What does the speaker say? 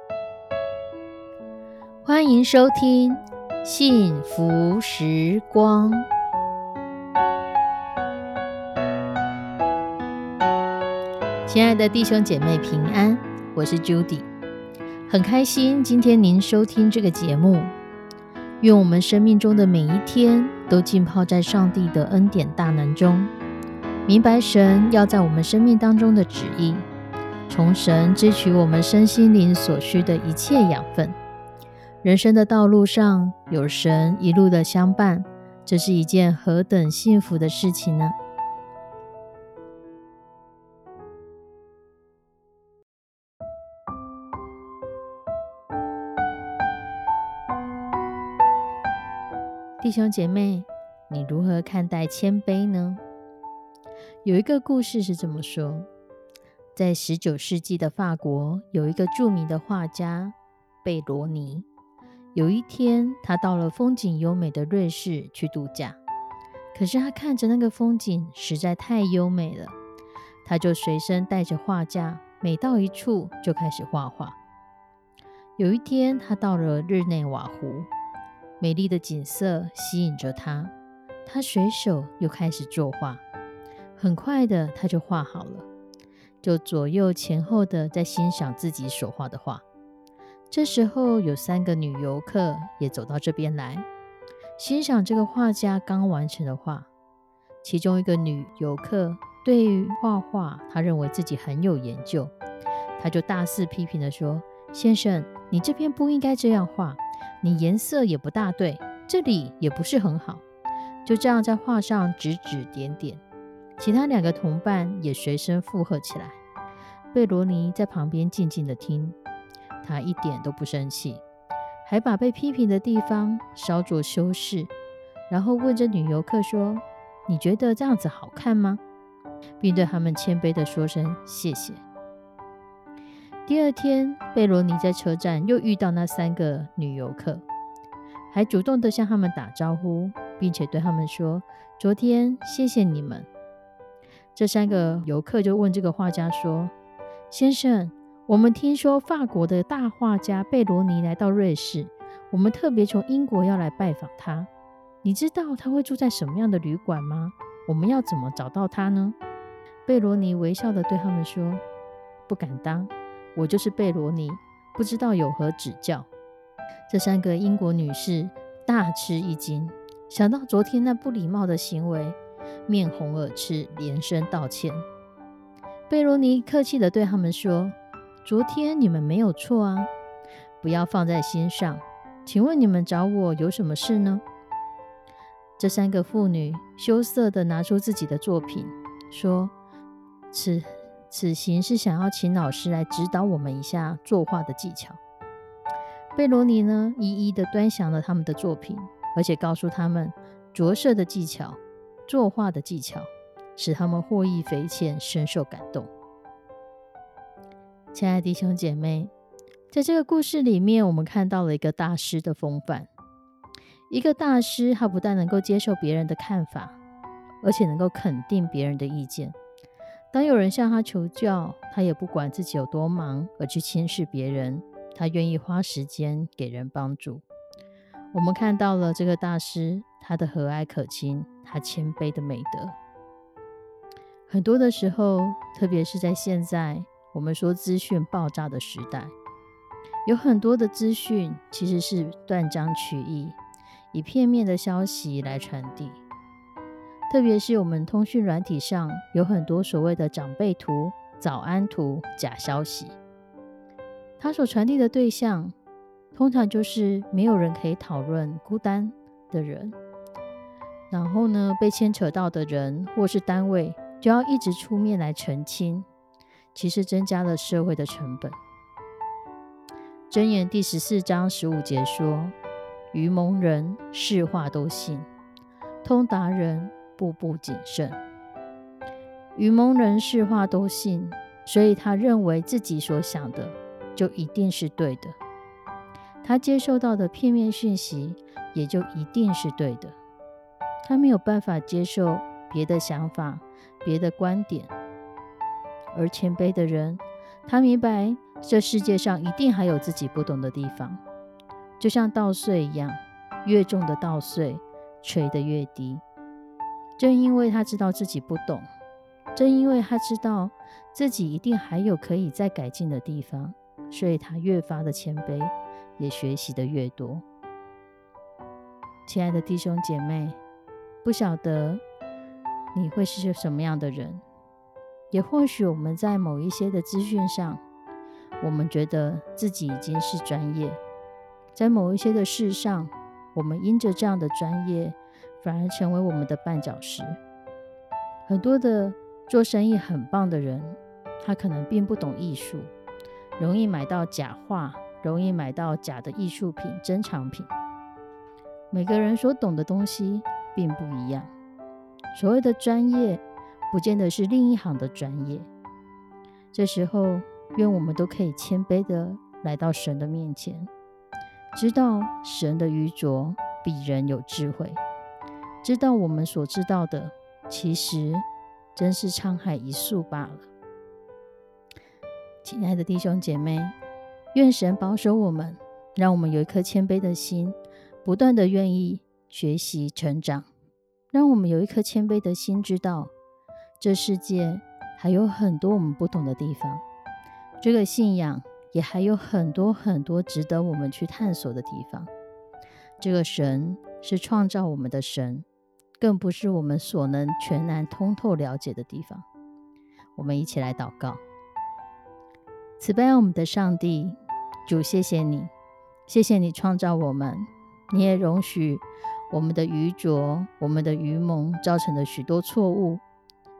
欢迎收听幸福时光。亲爱的弟兄姐妹平安，我是 Judy，很开心今天您收听这个节目。愿我们生命中的每一天都浸泡在上帝的恩典大能中，明白神要在我们生命当中的旨意，从神支取我们身心灵所需的一切养分。人生的道路上有神一路的相伴，这是一件何等幸福的事情呢？弟兄姐妹，你如何看待谦卑呢？有一个故事是这么说：在十九世纪的法国，有一个著名的画家贝罗尼。有一天，他到了风景优美的瑞士去度假。可是他看着那个风景实在太优美了，他就随身带着画架，每到一处就开始画画。有一天，他到了日内瓦湖。美丽的景色吸引着他，他随手又开始作画。很快的，他就画好了，就左右前后的在欣赏自己所画的画。这时候，有三个女游客也走到这边来，欣赏这个画家刚完成的画。其中一个女游客对于画画，她认为自己很有研究，她就大肆批评的说：“先生，你这边不应该这样画。”你颜色也不大对，这里也不是很好，就这样在画上指指点点。其他两个同伴也随声附和起来。贝罗尼在旁边静静的听，他一点都不生气，还把被批评的地方稍作修饰，然后问着女游客说：“你觉得这样子好看吗？”并对他们谦卑的说声谢谢。第二天，贝罗尼在车站又遇到那三个女游客，还主动的向他们打招呼，并且对他们说：“昨天谢谢你们。”这三个游客就问这个画家说：“先生，我们听说法国的大画家贝罗尼来到瑞士，我们特别从英国要来拜访他。你知道他会住在什么样的旅馆吗？我们要怎么找到他呢？”贝罗尼微笑的对他们说：“不敢当。”我就是贝罗尼，不知道有何指教。这三个英国女士大吃一惊，想到昨天那不礼貌的行为，面红耳赤，连声道歉。贝罗尼客气地对他们说：“昨天你们没有错啊，不要放在心上。请问你们找我有什么事呢？”这三个妇女羞涩地拿出自己的作品，说：“此。”此行是想要请老师来指导我们一下作画的技巧。贝罗尼呢，一一的端详了他们的作品，而且告诉他们着色的技巧、作画的技巧，使他们获益匪浅，深受感动。亲爱的弟兄姐妹，在这个故事里面，我们看到了一个大师的风范。一个大师，他不但能够接受别人的看法，而且能够肯定别人的意见。当有人向他求教，他也不管自己有多忙而去轻视别人，他愿意花时间给人帮助。我们看到了这个大师，他的和蔼可亲，他谦卑的美德。很多的时候，特别是在现在我们说资讯爆炸的时代，有很多的资讯其实是断章取义，以片面的消息来传递。特别是我们通讯软体上有很多所谓的长辈图、早安图假消息，它所传递的对象通常就是没有人可以讨论、孤单的人，然后呢，被牵扯到的人或是单位就要一直出面来澄清，其实增加了社会的成本。箴言第十四章十五节说：“愚蒙人是话都信，通达人。”步步谨慎，愚蒙人士话都信，所以他认为自己所想的就一定是对的，他接受到的片面讯息也就一定是对的，他没有办法接受别的想法、别的观点。而谦卑的人，他明白这世界上一定还有自己不懂的地方，就像稻穗一样，越重的稻穗垂得越低。正因为他知道自己不懂，正因为他知道自己一定还有可以再改进的地方，所以他越发的谦卑，也学习的越多。亲爱的弟兄姐妹，不晓得你会是什么样的人。也或许我们在某一些的资讯上，我们觉得自己已经是专业；在某一些的事上，我们因着这样的专业，反而成为我们的绊脚石。很多的做生意很棒的人，他可能并不懂艺术，容易买到假画，容易买到假的艺术品、珍藏品。每个人所懂的东西并不一样，所谓的专业。不见得是另一行的专业。这时候，愿我们都可以谦卑的来到神的面前，知道神的愚拙比人有智慧，知道我们所知道的其实真是沧海一粟罢了。亲爱的弟兄姐妹，愿神保守我们，让我们有一颗谦卑的心，不断的愿意学习成长，让我们有一颗谦卑的心，知道。这世界还有很多我们不懂的地方，这个信仰也还有很多很多值得我们去探索的地方。这个神是创造我们的神，更不是我们所能全然通透了解的地方。我们一起来祷告：慈悲我们的上帝，主，谢谢你，谢谢你创造我们，你也容许我们的愚拙、我们的愚蒙造成的许多错误。